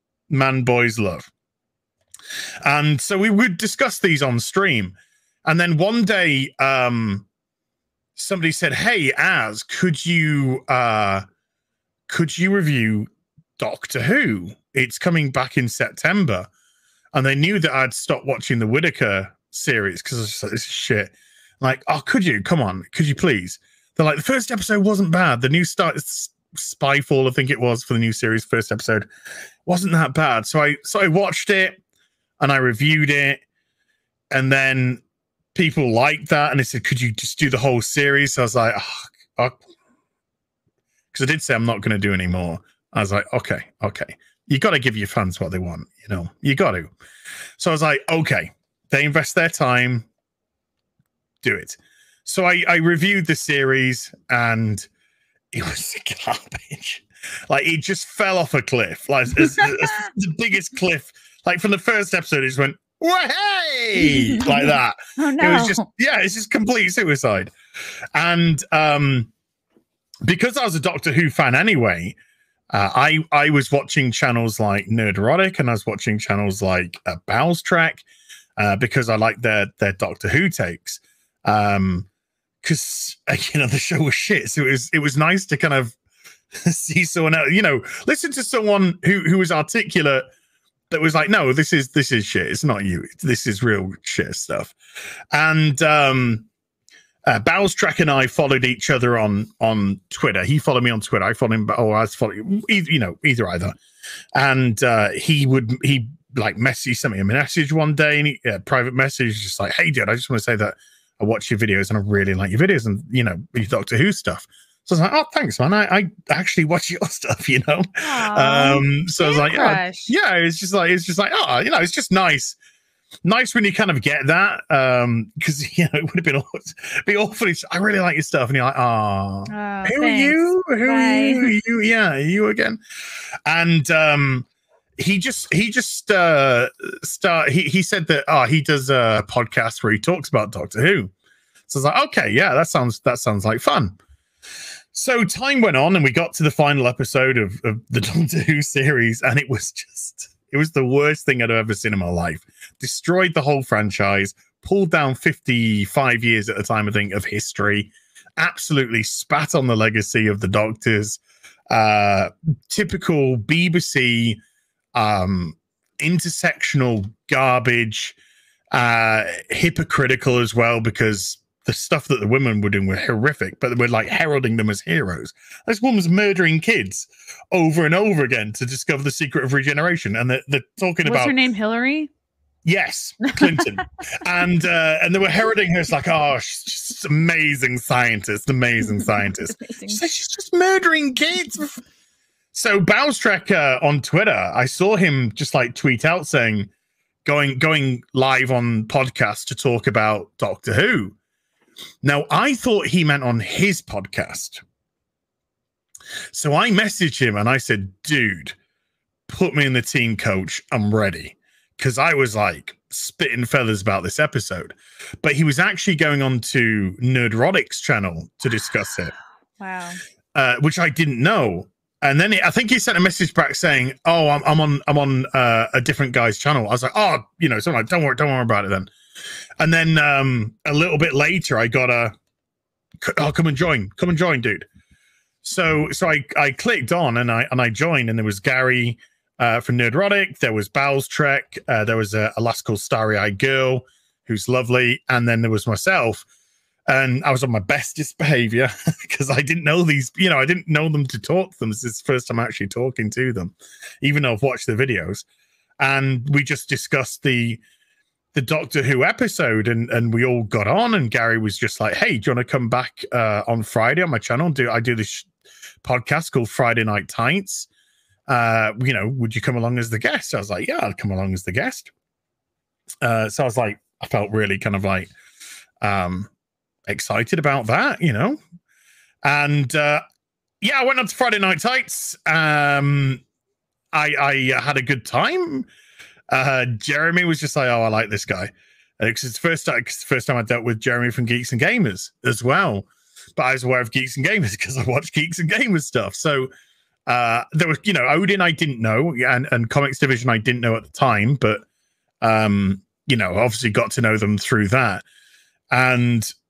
man boys love. And so we would discuss these on stream. And then one day, um, somebody said, Hey, Az, could you uh could you review Doctor Who? It's coming back in September. And they knew that I'd stopped watching the Whittaker series because I was like, this is shit. Like, oh, could you? Come on, could you please? They're like, the first episode wasn't bad. The new start Spyfall, I think it was for the new series, first episode, wasn't that bad. So I so I watched it and I reviewed it, and then people liked that, and they said, "Could you just do the whole series?" So I was like, because oh, oh. I did say I'm not going to do any more. I was like, okay, okay, you got to give your fans what they want, you know, you got to. So I was like, okay, they invest their time, do it. So I, I reviewed the series and it was garbage. Like it just fell off a cliff, like it's, it's the biggest cliff. Like from the first episode, it just went hey like that. oh, no. It was just yeah, it's just complete suicide. And um because I was a Doctor Who fan anyway, uh, I I was watching channels like Nerdrotic and I was watching channels like uh, Bowlestrek uh, because I like their their Doctor Who takes. Um, because you know the show was shit, so it was it was nice to kind of see someone else, you know, listen to someone who who was articulate that was like, no, this is this is shit. It's not you. This is real shit stuff. And um uh, Bowlestrek and I followed each other on on Twitter. He followed me on Twitter. I followed him, oh, I was following you know either either. And uh, he would he like message sent me a message one day, and he, uh, private message, just like, hey, dude, I just want to say that I watch your videos and I really like your videos and you know your Doctor Who stuff. So I was like, oh, thanks, man. I, I actually watch your stuff, you know. Aww, um, so I was like, yeah, yeah. It's just like it's just like, oh, you know, it's just nice. Nice when you kind of get that, um, because you know it would have been awful, be awful. if I really like your stuff, and you're like, oh, Oh, who are you? Who are you? You? Yeah, you again. And um, he just he just uh start he he said that oh he does a podcast where he talks about Doctor Who. So I was like, okay, yeah, that sounds that sounds like fun. So time went on and we got to the final episode of, of the Doctor Who series, and it was just it was the worst thing I'd ever seen in my life. Destroyed the whole franchise, pulled down 55 years at the time, I think, of history, absolutely spat on the legacy of the doctors. Uh typical BBC um intersectional garbage, uh hypocritical as well, because the stuff that the women were doing were horrific, but we're like heralding them as heroes. This woman's murdering kids over and over again to discover the secret of regeneration, and they're, they're talking What's about her name? Hillary. yes, Clinton, and uh, and they were heralding her as like, oh, she's just amazing scientist, amazing scientist. Amazing. She's like, she's just murdering kids. So Bowlestrek uh, on Twitter, I saw him just like tweet out saying, going going live on podcast to talk about Doctor Who. Now I thought he meant on his podcast. So I messaged him and I said, dude, put me in the team coach. I'm ready. Because I was like spitting feathers about this episode. But he was actually going on to Nerdrotic's channel to discuss it Wow. uh, which I didn't know. And then he, I think he sent a message back saying, "Oh, I'm, I'm on I'm on uh, a different guy's channel." I was like, "Oh, you know," like, "Don't worry, don't worry about it then." And then um, a little bit later, I got a, "C- "Oh, come and join, come and join, dude." So so I I clicked on and I and I joined, and there was Gary uh, from Nerdrotic, there was Bowlestrek, uh, there was a, a lass called Starry Eyed Girl, who's lovely, and then there was myself and I was on my bestest behavior because I didn't know these, you know, I didn't know them to talk to them. This is the first time actually talking to them, even though I've watched the videos. And we just discussed the the Doctor Who episode, and and we all got on. And Gary was just like, "Hey, do you want to come back uh, on Friday on my channel? Do I do this sh- podcast called Friday Night Tights? Uh, you know, would you come along as the guest?" I was like, "Yeah, I'll come along as the guest." Uh, so I was like, I felt really kind of like um excited about that, you know. And uh yeah, I went on to Friday Night Tights. Um I I had a good time. Uh, Jeremy was just like, "Oh, I like this guy." Because it's the first time, the first time I dealt with Jeremy from Geeks and Gamers as well. But I was aware of Geeks and Gamers because I watched Geeks and Gamers stuff. So uh, there was, you know, Odin I didn't know, and and Comics Division I didn't know at the time, but um, you know, obviously got to know them through that. And